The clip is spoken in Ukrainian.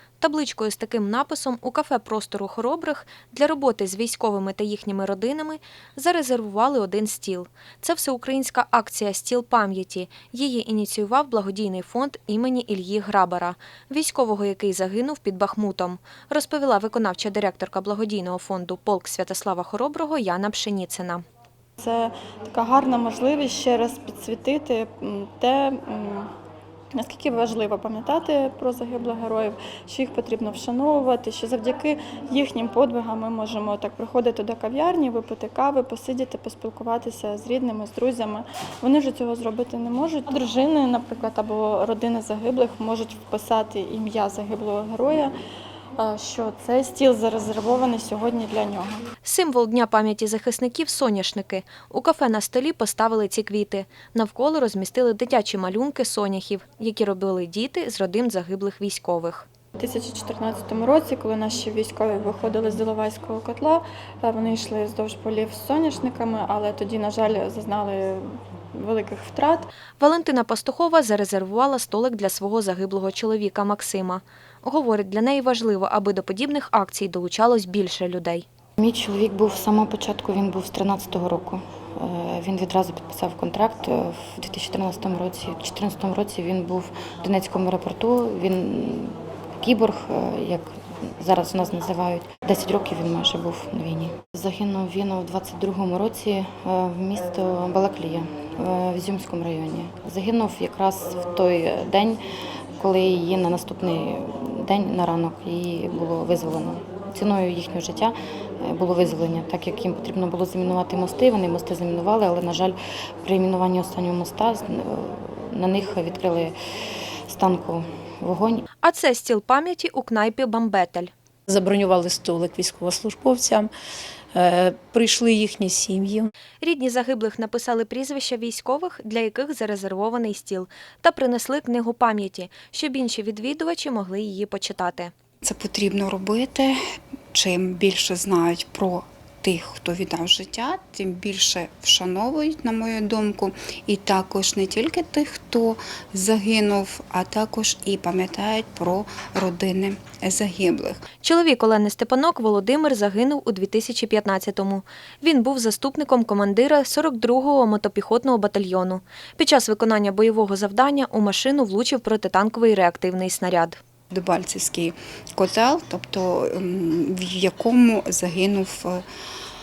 Табличкою з таким написом у кафе простору хоробрих для роботи з військовими та їхніми родинами зарезервували один стіл. Це всеукраїнська акція Стіл пам'яті. Її ініціював благодійний фонд імені Ільї Грабара, військового, який загинув під Бахмутом, розповіла виконавча директорка благодійного фонду Полк Святослава Хороброго Яна Пшеніцина. Це така гарна можливість ще раз підсвітити те, наскільки важливо пам'ятати про загиблих героїв, що їх потрібно вшановувати, що завдяки їхнім подвигам ми можемо так приходити до кав'ярні, випити кави, посидіти, поспілкуватися з рідними, з друзями. Вони ж цього зробити не можуть. Дружини, наприклад, або родини загиблих можуть вписати ім'я загиблого героя, що цей стіл зарезервований сьогодні для нього. Символ Дня пам'яті захисників соняшники. У кафе на столі поставили ці квіти. Навколо розмістили дитячі малюнки соняхів, які робили діти з родин загиблих військових. У 2014 році, коли наші військові виходили з Іловайського котла, е, вони йшли вздовж полів з соняшниками, але тоді, на жаль, зазнали великих втрат. Валентина Пастухова зарезервувала столик для свого загиблого чоловіка Максима. Говорить, для неї важливо, аби до подібних акцій долучалось більше людей. Мій чоловік був з самого початку, він був з 13-го року. Е, Він відразу підписав контракт е, в 2013 році. У 2014 році він був в Донецькому аеропорту. Він кіборг, е, як зараз нас називають. 10 років він майже був на війні. Загинув він у 22-му році в місто Балаклія в Ізюмському районі. Загинув якраз в той день, коли її на наступний день на ранок її було визволено. Ціною їхнього життя е, було визволення, так як їм потрібно було замінувати мости. Вони мости замінували, але, на жаль, при мінуванні останнього моста е, на них відкрили станку вогонь. А це стіл пам'яті у кнайпі Бамбетель. Забронювали столик військовослужбовцям, прийшли їхні сім'ї. Рідні загиблих написали прізвища військових, для яких зарезервований стіл, та принесли книгу пам'яті, щоб інші відвідувачі могли її почитати. Це потрібно робити. Чим більше знають про тих, хто віддав життя, тим більше вшановують, на мою думку, і також не тільки тих, хто загинув, а також і пам'ятають про родини загиблих. Чоловік Олени Степанок Володимир загинув у 2015-му. Він був заступником командира 42-го мотопіхотного батальйону. Під час виконання бойового завдання у машину влучив протитанковий реактивний снаряд. Дебальцевський котел, тобто ем, в якому загинув е,